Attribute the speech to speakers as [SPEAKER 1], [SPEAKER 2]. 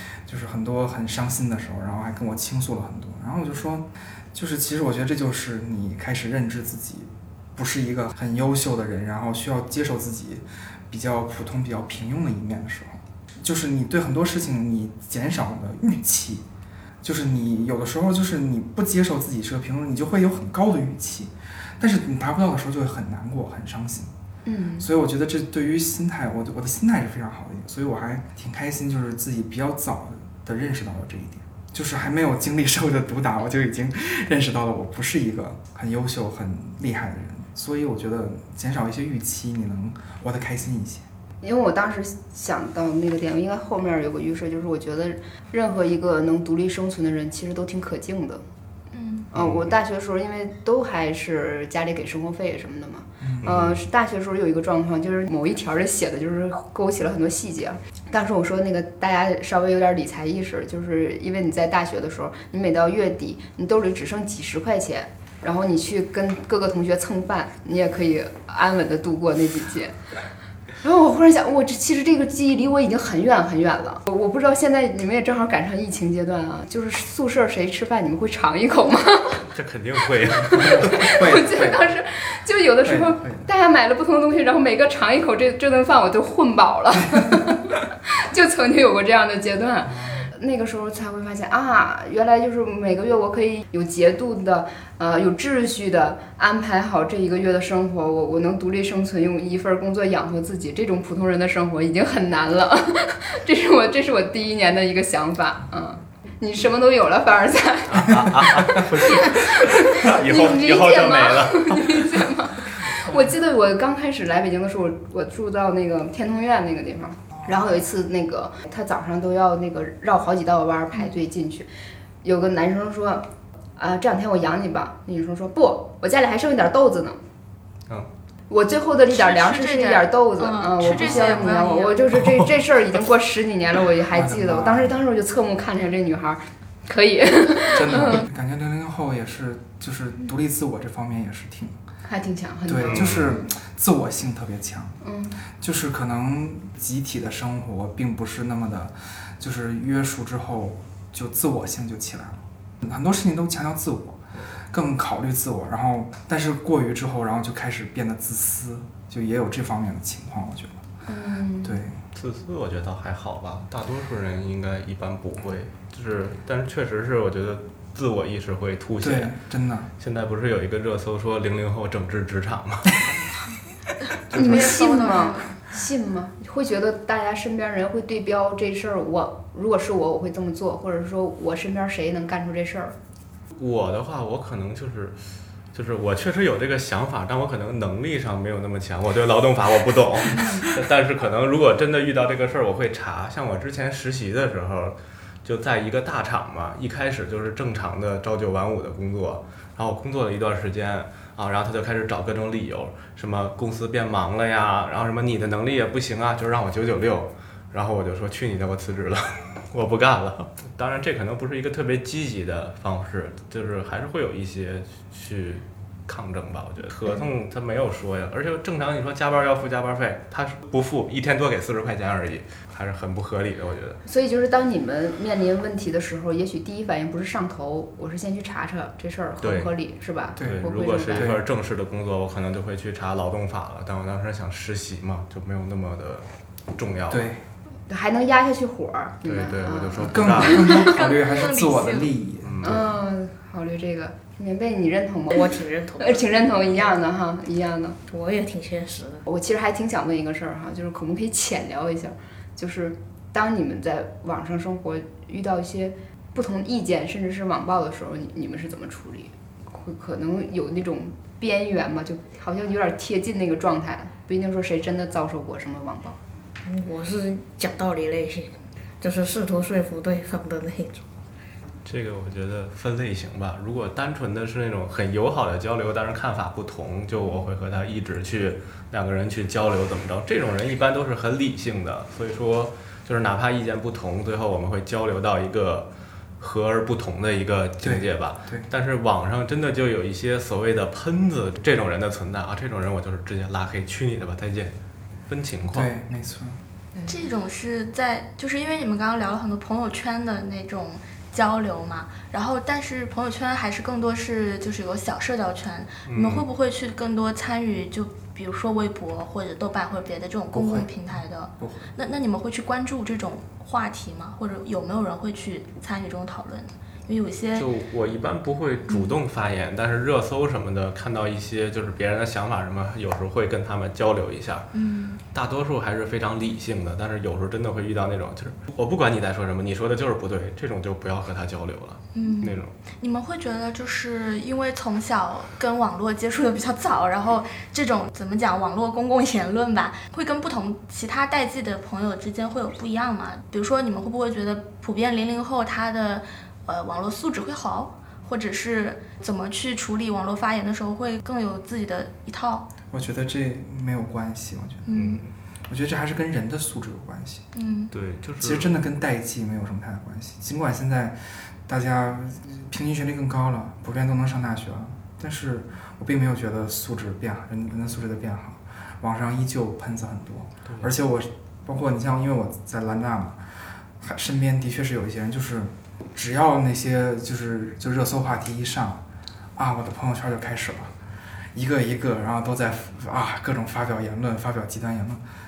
[SPEAKER 1] 就是很多很伤心的时候，然后还跟我倾诉了很多。然后我就说，就是其实我觉得这就是你开始认知自己不是一个很优秀的人，然后需要接受自己比较普通、比较平庸的一面的时候，就是你对很多事情你减少的预期。就是你有的时候就是你不接受自己是个平庸，你就会有很高的预期，但是你达不到的时候就会很难过、很伤心。
[SPEAKER 2] 嗯，
[SPEAKER 1] 所以我觉得这对于心态，我我的心态是非常好的，所以我还挺开心，就是自己比较早的认识到了这一点，就是还没有经历社会的毒打，我就已经认识到了我不是一个很优秀、很厉害的人。所以我觉得减少一些预期，你能活得开心一些。
[SPEAKER 2] 因为我当时想到那个点，应该后面有个预设，就是我觉得任何一个能独立生存的人，其实都挺可敬的。
[SPEAKER 3] 嗯，
[SPEAKER 2] 呃，我大学的时候，因为都还是家里给生活费什么的嘛，呃，是大学的时候有一个状况，就是某一条儿写的，就是勾起了很多细节。当时我说那个大家稍微有点理财意识，就是因为你在大学的时候，你每到月底，你兜里只剩几十块钱，然后你去跟各个同学蹭饭，你也可以安稳的度过那几节。然后我忽然想，我这其实这个记忆离我已经很远很远了。我我不知道现在你们也正好赶上疫情阶段啊，就是宿舍谁吃饭，你们会尝一口吗？
[SPEAKER 4] 这肯定会。
[SPEAKER 1] 啊
[SPEAKER 2] 我记得当时就有的时候大家买了不同的东西，然后每个尝一口这这顿饭，我就混饱了。就曾经有过这样的阶段，那个时候才会发现啊，原来就是每个月我可以有节度的，呃，有秩序的安排好这一个月的生活，我我能独立生存，用一份工作养活自己，这种普通人的生活已经很难了。这是我这是我第一年的一个想法，嗯。你什么都有了，凡尔赛，
[SPEAKER 4] 以后
[SPEAKER 2] 你理
[SPEAKER 4] 以后
[SPEAKER 2] 解吗
[SPEAKER 4] 就没了。
[SPEAKER 2] 你理解吗？我记得我刚开始来北京的时候，我我住到那个天通苑那个地方，然后有一次那个他早上都要那个绕好几道弯儿排队进去，有个男生说，啊、这两天我养你吧，那女生说不，我家里还剩一点豆子呢。
[SPEAKER 4] 嗯。
[SPEAKER 2] 我最后的一点粮食是一
[SPEAKER 3] 点
[SPEAKER 2] 点豆子，
[SPEAKER 3] 嗯
[SPEAKER 2] 我不需要你养我，我就是 这这事儿已经过十几年了，我也还记得。
[SPEAKER 1] 我
[SPEAKER 2] 当时当时我就侧目看着这女孩儿，可以，
[SPEAKER 1] 真的 感觉零零后也是，就是独立自我这方面也是挺
[SPEAKER 2] 还挺强，很
[SPEAKER 1] 对，
[SPEAKER 2] 强。
[SPEAKER 1] 就是自我性特别强。
[SPEAKER 2] 嗯，
[SPEAKER 1] 就是可能集体的生活并不是那么的，就是约束之后就自我性就起来了，很多事情都强调自我，更考虑自我，然后但是过于之后，然后就开始变得自私，就也有这方面的情况，我觉得。
[SPEAKER 2] 嗯，
[SPEAKER 1] 对，
[SPEAKER 4] 自私我觉得倒还好吧，大多数人应该一般不会，就是但是确实是我觉得自我意识会凸显。，
[SPEAKER 1] 真的，
[SPEAKER 4] 现在不是有一个热搜说零零后整治职场吗？
[SPEAKER 2] 你们信吗？信吗？会觉得大家身边人会对标这事儿，我如果是我，我会这么做，或者说我身边谁能干出这事儿？
[SPEAKER 4] 我的话，我可能就是，就是我确实有这个想法，但我可能能力上没有那么强。我对劳动法我不懂，但是可能如果真的遇到这个事儿，我会查。像我之前实习的时候，就在一个大厂嘛，一开始就是正常的朝九晚五的工作，然后工作了一段时间啊，然后他就开始找各种理由，什么公司变忙了呀，然后什么你的能力也不行啊，就让我九九六。然后我就说去你的，我辞职了，我不干了。当然，这可能不是一个特别积极的方式，就是还是会有一些去抗争吧。我觉得合同他没有说呀，而且正常你说加班要付加班费，他是不付，一天多给四十块钱而已，还是很不合理的。我觉得。
[SPEAKER 2] 所以就是当你们面临问题的时候，也许第一反应不是上头，我是先去查查这事儿合不合理，是吧？
[SPEAKER 1] 对
[SPEAKER 4] 如果是一份正式的工作，我可能就会去查劳动法了。但我当时想实习嘛，就没有那么的重要。
[SPEAKER 1] 对，
[SPEAKER 2] 还能压下去火儿，
[SPEAKER 4] 对对，我就说
[SPEAKER 2] 啊
[SPEAKER 1] 更。更多考虑还是自我的利益。
[SPEAKER 4] 嗯，
[SPEAKER 2] 嗯，考虑这个，棉被你认同吗？
[SPEAKER 5] 我挺认同
[SPEAKER 2] 呃，，挺认同一样的哈，一样的。
[SPEAKER 5] 我也挺现实的。
[SPEAKER 2] 我其实还挺想问一个事儿哈，就是可不可以浅聊一下，就是当你们在网上生活遇到一些不同意见，甚至是网暴的时候，你你们是怎么处理？会可能有那种边缘嘛，就好像有点贴近那个状态，不一定说谁真的遭受过什么网暴。
[SPEAKER 5] 嗯我是讲道理类型，就是试图说服对方的那种。
[SPEAKER 4] 这个我觉得分类型吧。如果单纯的是那种很友好的交流，但是看法不同，就我会和他一直去两个人去交流怎么着。这种人一般都是很理性的，所以说就是哪怕意见不同，最后我们会交流到一个和而不同的一个境界吧。
[SPEAKER 1] 对，
[SPEAKER 4] 但是网上真的就有一些所谓的喷子这种人的存在啊，这种人我就是直接拉黑，去你的吧，再见。分情况。
[SPEAKER 1] 对，没错。
[SPEAKER 3] 这种是在，就是因为你们刚刚聊了很多朋友圈的那种交流嘛，然后但是朋友圈还是更多是就是有小社交圈，你们会不会去更多参与？就比如说微博或者豆瓣或者别的这种公共平台的？那那你们会去关注这种话题吗？或者有没有人会去参与这种讨论？有些，
[SPEAKER 4] 就我一般不会主动发言，但是热搜什么的，看到一些就是别人的想法什么，有时候会跟他们交流一下。
[SPEAKER 3] 嗯，
[SPEAKER 4] 大多数还是非常理性的，但是有时候真的会遇到那种，就是我不管你在说什么，你说的就是不对，这种就不要和他交流了。
[SPEAKER 3] 嗯，
[SPEAKER 4] 那种。
[SPEAKER 3] 你们会觉得就是因为从小跟网络接触的比较早，然后这种怎么讲网络公共言论吧，会跟不同其他代际的朋友之间会有不一样吗？比如说你们会不会觉得普遍零零后他的。呃，网络素质会好，或者是怎么去处理网络发言的时候会更有自己的一套。
[SPEAKER 1] 我觉得这没有关系，我觉得，
[SPEAKER 3] 嗯，
[SPEAKER 1] 我觉得这还是跟人的素质有关系。
[SPEAKER 3] 嗯，
[SPEAKER 4] 对，就是
[SPEAKER 1] 其实真的跟代际没有什么太大关系。尽管现在大家平均学历更高了，普遍都能上大学了，但是我并没有觉得素质变好，人人的素质在变好。网上依旧喷子很多，而且我包括你像，因为我在兰大嘛，还身边的确是有一些人就是。只要那些就是就热搜话题一上，啊，我的朋友圈就开始了，一个一个，然后都在啊各种发表言论，发表极端言论。